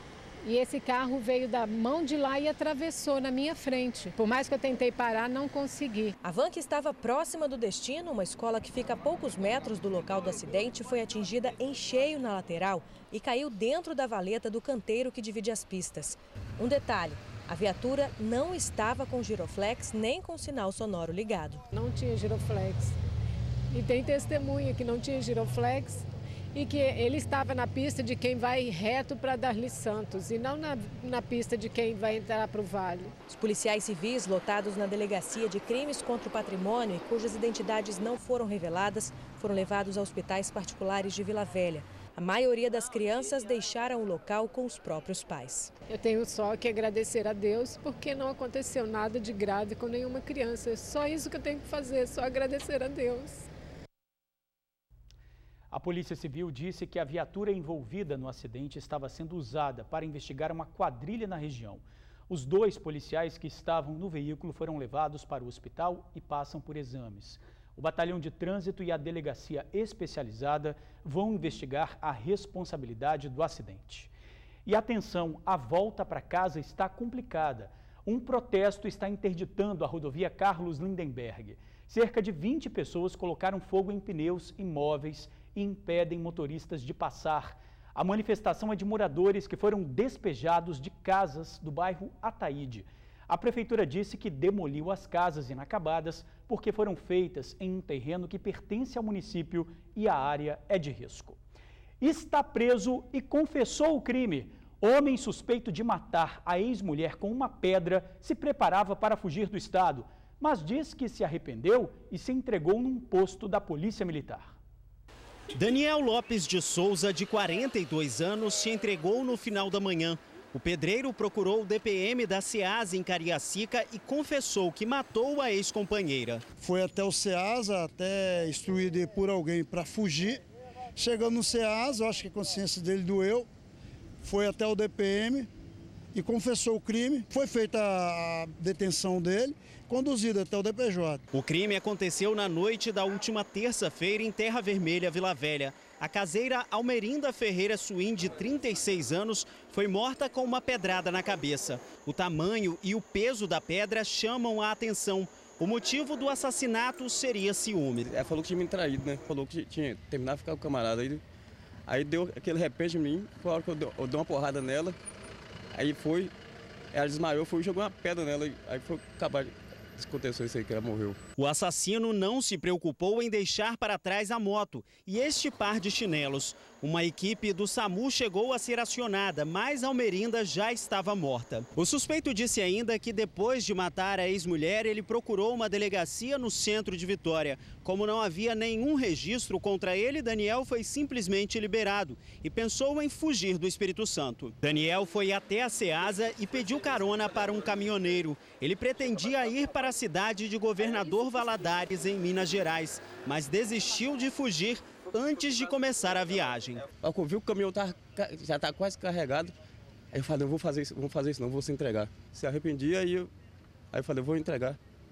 E esse carro veio da mão de lá e atravessou na minha frente. Por mais que eu tentei parar, não consegui. A van que estava próxima do destino, uma escola que fica a poucos metros do local do acidente, foi atingida em cheio na lateral e caiu dentro da valeta do canteiro que divide as pistas. Um detalhe: a viatura não estava com giroflex nem com sinal sonoro ligado. Não tinha giroflex. E tem testemunha que não tinha giroflex e que ele estava na pista de quem vai reto para Darli Santos e não na, na pista de quem vai entrar para o Vale. Os policiais civis lotados na delegacia de crimes contra o patrimônio e cujas identidades não foram reveladas foram levados a hospitais particulares de Vila Velha. A maioria das crianças deixaram o local com os próprios pais. Eu tenho só que agradecer a Deus porque não aconteceu nada de grave com nenhuma criança. É só isso que eu tenho que fazer, só agradecer a Deus. A Polícia Civil disse que a viatura envolvida no acidente estava sendo usada para investigar uma quadrilha na região. Os dois policiais que estavam no veículo foram levados para o hospital e passam por exames. O Batalhão de Trânsito e a Delegacia Especializada vão investigar a responsabilidade do acidente. E atenção, a volta para casa está complicada. Um protesto está interditando a rodovia Carlos Lindenberg. Cerca de 20 pessoas colocaram fogo em pneus imóveis e impedem motoristas de passar. A manifestação é de moradores que foram despejados de casas do bairro Ataíde. A prefeitura disse que demoliu as casas inacabadas porque foram feitas em um terreno que pertence ao município e a área é de risco. Está preso e confessou o crime. Homem suspeito de matar a ex-mulher com uma pedra se preparava para fugir do estado, mas diz que se arrependeu e se entregou num posto da Polícia Militar. Daniel Lopes de Souza, de 42 anos, se entregou no final da manhã. O pedreiro procurou o DPM da SEASA em Cariacica e confessou que matou a ex-companheira. Foi até o SEASA, até instruído por alguém para fugir. Chegando no SEASA, acho que a consciência dele doeu, foi até o DPM e confessou o crime. Foi feita a detenção dele, conduzido até o DPJ. O crime aconteceu na noite da última terça-feira em Terra Vermelha, Vila Velha. A caseira Almerinda Ferreira Suim, de 36 anos, foi morta com uma pedrada na cabeça. O tamanho e o peso da pedra chamam a atenção. O motivo do assassinato seria ciúme. Ela falou que tinha me traído, né? Falou que tinha terminado de ficar com o camarada. Aí, aí deu aquele repente em mim, foi a hora que eu dei, eu dei uma porrada nela. Aí foi, ela desmaiou, foi e jogou uma pedra nela. Aí foi acabar aconteceu isso aí, que ela morreu. O assassino não se preocupou em deixar para trás a moto e este par de chinelos. Uma equipe do SAMU chegou a ser acionada, mas Almerinda já estava morta. O suspeito disse ainda que depois de matar a ex-mulher, ele procurou uma delegacia no centro de Vitória. Como não havia nenhum registro contra ele, Daniel foi simplesmente liberado e pensou em fugir do Espírito Santo. Daniel foi até a Ceasa e pediu carona para um caminhoneiro. Ele pretendia ir para a cidade de Governador Valadares, em Minas Gerais, mas desistiu de fugir antes de começar a viagem. Eu vi que o caminhão tá, já está quase carregado. Aí eu falei, eu vou fazer isso, vou fazer isso não, vou se entregar. Se arrependia, aí eu, aí eu falei, eu vou entregar